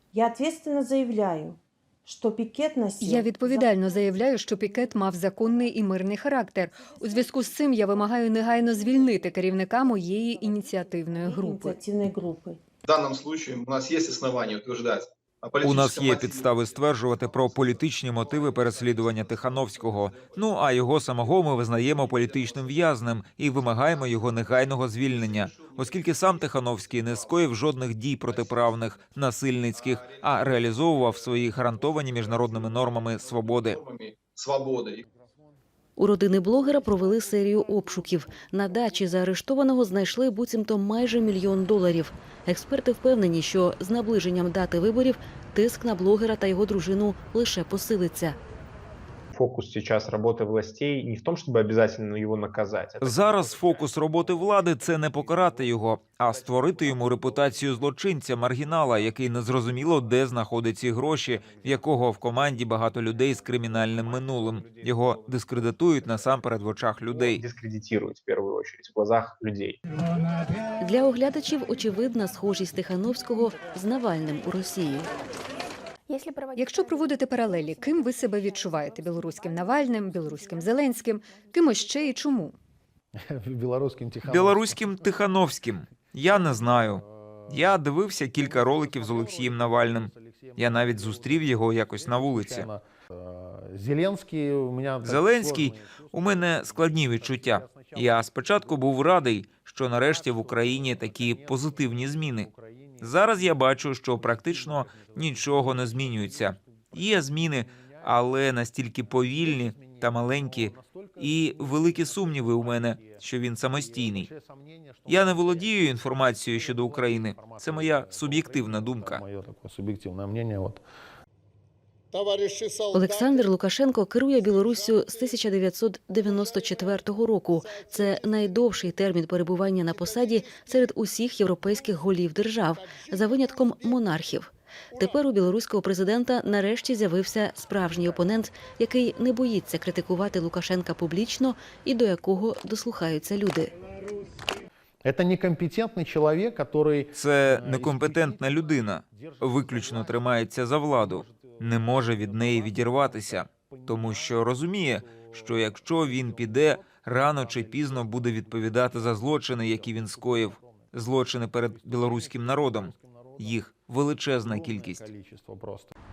Я ответственно заявляю, что пикет носил... Я відповідально заявляю, що пікет мав законний і мирний характер. У зв'язку з цим я вимагаю негайно звільнити керівника моєї ініціативної групи. инициативной группы. В данном случае у нас есть основания утверждать о У нас є підстави стверджувати про політичні мотиви переслідування Тихановського. Ну а його самого ми визнаємо політичним в'язнем і вимагаємо його негайного звільнення, оскільки сам Тихановський не скоїв жодних дій протиправних, насильницьких, а реалізовував свої гарантовані міжнародними нормами свободи. У родини блогера провели серію обшуків. На дачі заарештованого знайшли буцімто майже мільйон доларів. Експерти впевнені, що з наближенням дати виборів тиск на блогера та його дружину лише посилиться. Фокус сейчас работы властей не в том, чтобы обязательно его наказать. Зараз фокус роботи влади це не покарати його, а створити йому репутацію злочинця, маргінала, який незрозуміло де знаходить ці гроші, в якого в команді багато людей з кримінальним минулим. Його дискредитують насамперед в очах людей. дискредитирует в первую очередь в глазах людей. Для оглядачів очевидна схожість Тихановського з Навальним у Росії. Якщо проводити паралелі, ким ви себе відчуваєте? Білоруським Навальним, білоруським Зеленським, кимось ще і чому? Белорусским Тихановским. Білоруським Тихановським. Я не знаю. Я дивився кілька роликів з Олексієм Навальним. Я навіть зустрів його якось на вулиці. Случайно. Э, у меня... Зеленський у мене складні відчуття. Я спочатку був радий, що нарешті в Україні такі позитивні зміни. Зараз я бачу, що практично нічого не змінюється. Є зміни, але настільки повільні та маленькі, і великі сумніви у мене, що він самостійний. Я не володію інформацією щодо України. Це моя суб'єктивна думка. Моє такое субъективное мнение. Олександр Лукашенко керує Білоруссю з 1994 року. Це найдовший термін перебування на посаді серед усіх європейських голів держав, за винятком монархів. Тепер у білоруського президента нарешті з'явився справжній опонент, який не боїться критикувати Лукашенка публічно і до якого дослухаються люди. Це некомпетентний чоловік, який... це некомпетентна людина, виключно тримається за владу не може від неї відірватися, тому що розуміє, що якщо він піде, рано чи пізно буде відповідати за злочини, які він скоїв, злочини перед білоруським народом. Їх величезна кількість.